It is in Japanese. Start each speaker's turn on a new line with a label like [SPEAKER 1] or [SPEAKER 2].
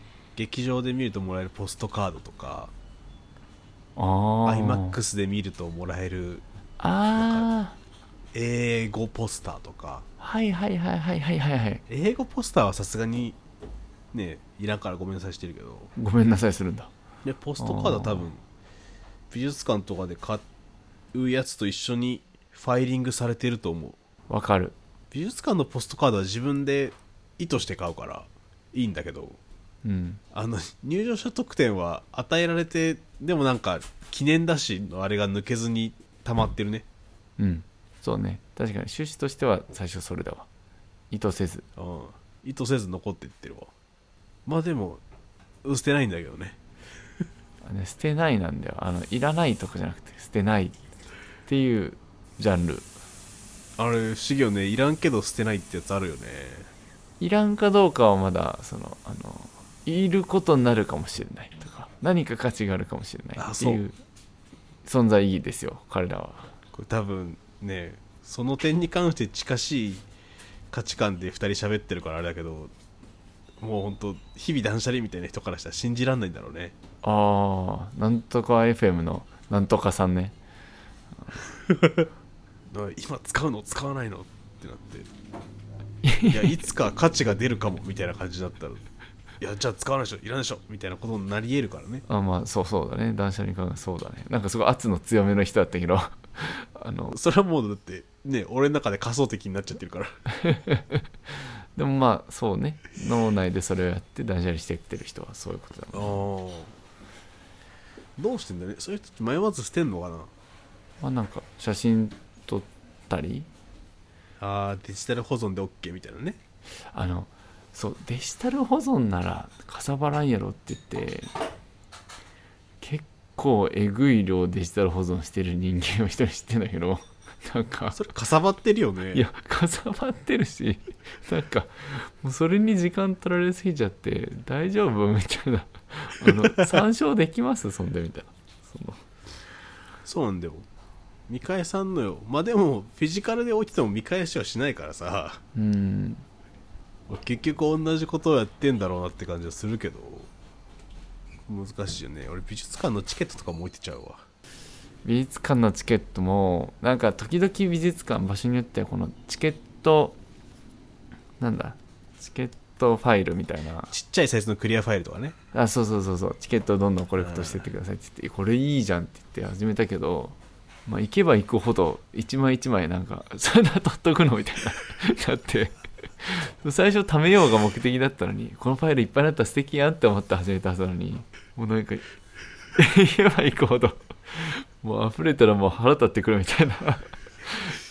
[SPEAKER 1] 劇場で見るともらえるポストカードとか
[SPEAKER 2] あー
[SPEAKER 1] iMAX で見るともらえる
[SPEAKER 2] あ
[SPEAKER 1] 英語ポスターとか
[SPEAKER 2] ーはいはいはいはいはいはいはい
[SPEAKER 1] 英語ポスターはさすがにねいらんからごめんなさいしてるけど
[SPEAKER 2] ごめんなさいするんだ
[SPEAKER 1] でポストカードは多分美術館とかで買うやつと一緒にファイリングされてると思う
[SPEAKER 2] わかる
[SPEAKER 1] 美術館のポストカードは自分で意図して買うからいいんだけど
[SPEAKER 2] うん
[SPEAKER 1] あの入場者特典は与えられてでもなんか記念だしのあれが抜けずに溜まってるね、
[SPEAKER 2] うんそうね確かに趣旨としては最初それだわ意図せず
[SPEAKER 1] うん、意図せず残っていってるわまあでも捨てないんだけどね
[SPEAKER 2] あのね捨てないなんだよあのいらないとかじゃなくて捨てないっていうジャンル
[SPEAKER 1] あれ不思議よねいらんけど捨てないってやつあるよね
[SPEAKER 2] いらんかどうかはまだそのあのいることになるかもしれないとか何か価値があるかもしれない
[SPEAKER 1] あ
[SPEAKER 2] って
[SPEAKER 1] そう
[SPEAKER 2] いう存在意義ですよ彼らは
[SPEAKER 1] これ多分ねその点に関して近しい価値観で2人喋ってるからあれだけどもうほんと日々断捨離みたいな人からしたら信じらんないんだろうね
[SPEAKER 2] ああなんとか FM のなんとかさんね
[SPEAKER 1] な今使うの使わないのってなっていやいつか価値が出るかもみたいな感じだったらいやじゃあ使わないでしょいらないでしょみたいなことになり得るからね
[SPEAKER 2] あまあそうそうだね断捨離感がそうだねなんかすごい圧の強めの人だったけど あの
[SPEAKER 1] それはもうだってね俺の中で仮想的になっちゃってるから
[SPEAKER 2] でもまあそうね脳内でそれをやって断捨離してってる人はそういうことだもん
[SPEAKER 1] どうしてんだねそういう人って迷わず捨てんのかな
[SPEAKER 2] まあなんか写真撮ったり
[SPEAKER 1] あーデジタル保存で OK みたいなね
[SPEAKER 2] あのそうデジタル保存ならかさばらんやろって言って結構えぐい量デジタル保存してる人間を一人知ってんだけど なんか
[SPEAKER 1] それかさばってるよね
[SPEAKER 2] いやかさばってるし なんかもうそれに時間取られすぎちゃって大丈夫みたいなあの参照できますそんでみたいなその
[SPEAKER 1] そうなんだよ見返さんのよまあでもフィジカルで起きても見返しはしないからさ
[SPEAKER 2] うん
[SPEAKER 1] 結局同じことをやってんだろうなって感じはするけど難しいよね俺美術館のチケットとかも置いてちゃうわ
[SPEAKER 2] 美術館のチケットもなんか時々美術館場所によってはこのチケットなんだチケットファイルみたいな
[SPEAKER 1] ちっちゃいサイズのクリアファイルとかね
[SPEAKER 2] あそうそうそうそうチケットをどんどんコレクトしてってくださいって言ってえこれいいじゃんって言って始めたけど、まあ、行けば行くほど一枚一枚なんか そんな取っとくのみたいな なって最初貯めようが目的だったのにこのファイルいっぱいになったら素敵やんって思って始めたはずなのにもうなんか 行けば行くほどもう溢れたらもう腹立ってくるみたいな